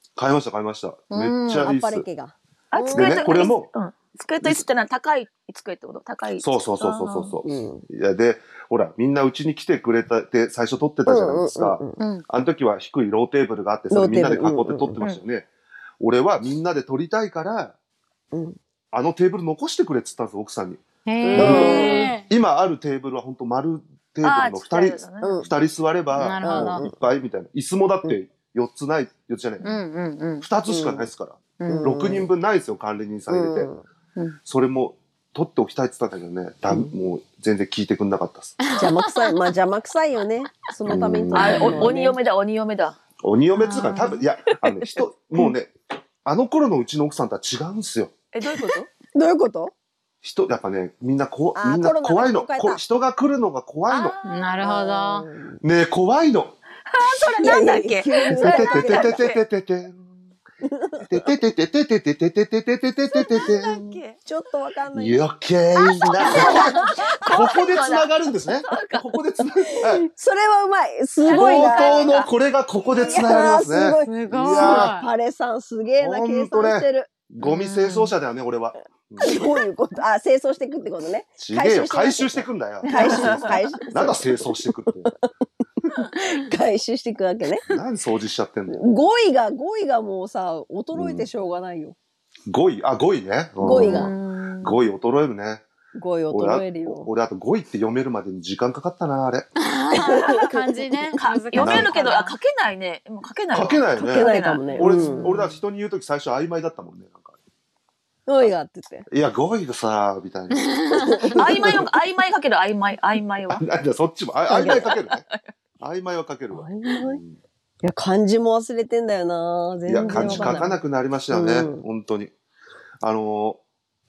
買いました、買いました。うんめっちあゃいいっっぱれす。家が。あ、机でとねこれもうん。机と椅子ってのは高い机ってこと高い。そうそうそうそうそうそう。うん。いや、で、ほら、みんなうちに来てくれたって最初撮ってたじゃないですか。うんうんうんうんあの時は低いローテーブルがあって、それみんなで囲って撮ってましたよね。俺はみんなで撮りたいから、うんあのテーブル残してくれっつったんです、奥さんに。へえ今あるテーブルは本当丸テーブルの2人、人うん二人座れなるば、ほどいっぱいみたいな。椅子もだって4つない、4つじゃない。うんうんうん2つしかないですから。うんうん6人分ないですよ、管理人さん入れて。それも、取っておきたいって言ったんだけどね、だもう全然聞いてくんなかったです。邪魔くさい。まあ邪魔くさいよね。そのためにうん取ある、のはねお鬼。嫁だ、鬼嫁だ。鬼嫁っつうか、あー多分、いや、あのね、人、もうね、あの頃のうちの奥さんとは違うんですよ。え、どういうことどういうこと人、やっぱね、みんなこあう、ーみんなコロナ怖いの。で迎えたこ人が来るのが怖いの。あなるほどど。ねえ、怖いの。それなんだっけいやいやて急にてててててててててててててててててててててててーてちょっとわかんない。余計な。ここで繋がるんですね。ここで繋がる。はいそれはうまい。すごい冒な。頭のこれがここで繋がりますいやーね。ごいすいごいやパレさんすげえなほ計んとね算してる。ゴミ清掃車だよね、俺は。どういうこと？あ、清掃していくってことね。ちげえよ、回回収収ししてくんだよ。回収回収 なんだ清掃してくって。回収していくわけね。何掃除しちゃってんのよ。語彙が語彙がもうさ衰えてしょうがないよ。 5位、あ、5位ね。語彙がうん5位衰えるね。語彙俺あ衰えるよ。俺あと5位って読めるまでに時間かかったな、あれ。漢字ねか難しい読めるけど、あ、書けないね。もう書けないわ。書けないよいけね。ないかもね。俺、うん俺だって人に言うとき最初曖昧だったもんね。なんか語彙がって言って。いや、5位がさ、みたいな。 曖昧は、曖昧かける曖昧、曖昧は。なんだ、そっちも。あ曖昧かけるね。曖昧はかけるわ。曖昧うんいや漢字も忘れてんだよな。全い然や、わか漢んな字い。書かなくなりましたよね。うん本当に。あのー